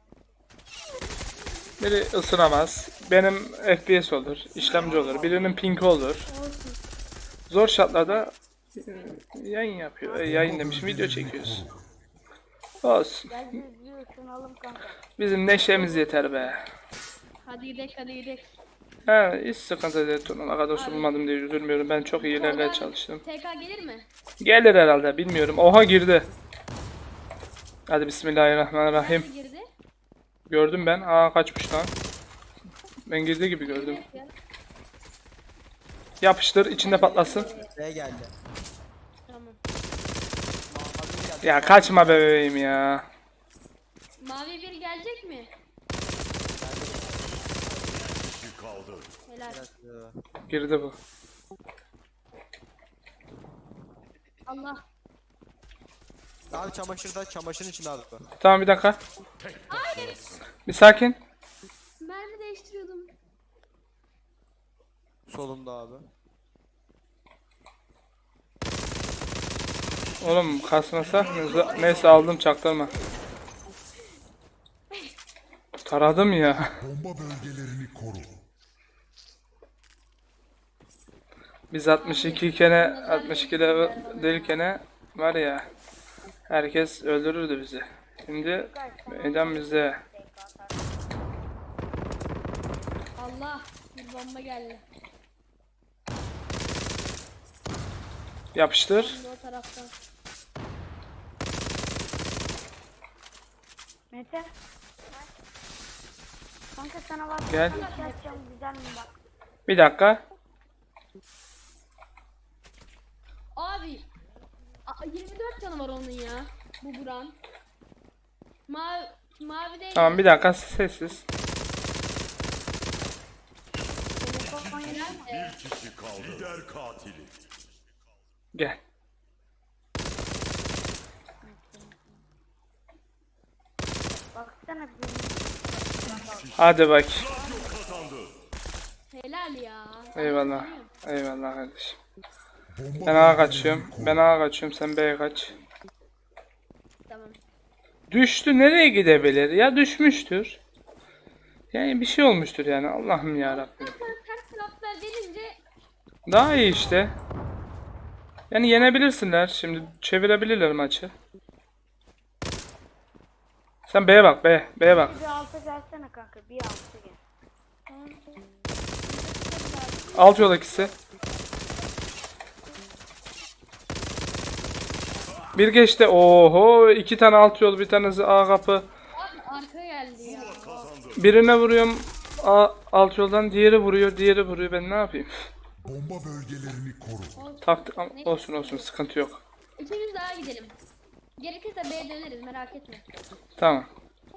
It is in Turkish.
Biri ısınamaz. Benim FPS olur, işlemci olur, birinin ping olur. Zor şartlarda yayın yapıyor. E, yayın demişim, video çekiyoruz. Olsun. Gel biz bir ısınalım kanka. Bizim neşemiz yeter be. Hadi gidelim hadi gidelim. He hiç sıkıntı değil. Turnuvaya kadar sunulmadım diye üzülmüyorum. Ben çok iyi ilerler çalıştım. TK gelir mi? Gelir herhalde bilmiyorum. Oha girdi. Hadi bismillahirrahmanirrahim. Girdi? Gördüm ben. Aa kaçmış lan. Ben girdi gibi gördüm. Yapıştır içinde patlasın. B geldi. Ya kaçma be bebeğim ya. Mavi bir gelecek mi? Helal. Girdi bu. Allah. Abi çamaşırda çamaşırın içinde abi. bu. Tamam bir dakika. Bir sakin. Mermi değiştiriyordum. Solumda abi. Oğlum kasmasa neyse, neyse aldım çaktırma. Taradım ya. Bomba bölgelerini koru. Biz 62 kene 62 level değilkene var ya herkes öldürürdü bizi. Şimdi meydan bizde. Allah. Bir bomba geldi. Yapıştır. Şimdi o taraftan. Mete. Kanka sana bak. Gel. Şey yapacağım güzel mi bak. Bir dakika. Abi. a- 24 canı var onun ya. Bu Buran. Mavi, mavi değil. Tamam bir dakika sessiz. Bir kişi kaldı. Lider katili. Gel. Baksana bir Hadi bak. Helal ya. Eyvallah. Eyvallah kardeşim. Ben A'ya kaçıyorum. Ben A'ya kaçıyorum. Sen B'ye kaç. Tamam. Düştü nereye gidebilir? Ya düşmüştür. Yani bir şey olmuştur yani. Allah'ım ya Rabbim. Daha iyi işte. Yani yenebilirsinler. Şimdi çevirebilirler maçı. Sen B'ye bak B. B'ye bak. bir alta gelsene kanka. Bir alta gel. Alt yol ikisi. Bir geçti. Oho iki tane alt yol bir tanesi A kapı. arka geldi ya. Birine vuruyorum A, alt yoldan diğeri vuruyor diğeri vuruyor ben ne yapayım? bomba bölgelerini koru. Taktik olsun olsun sıkıntı yok. İkimiz daha gidelim. Gerekirse B'ye döneriz merak etme. Tamam.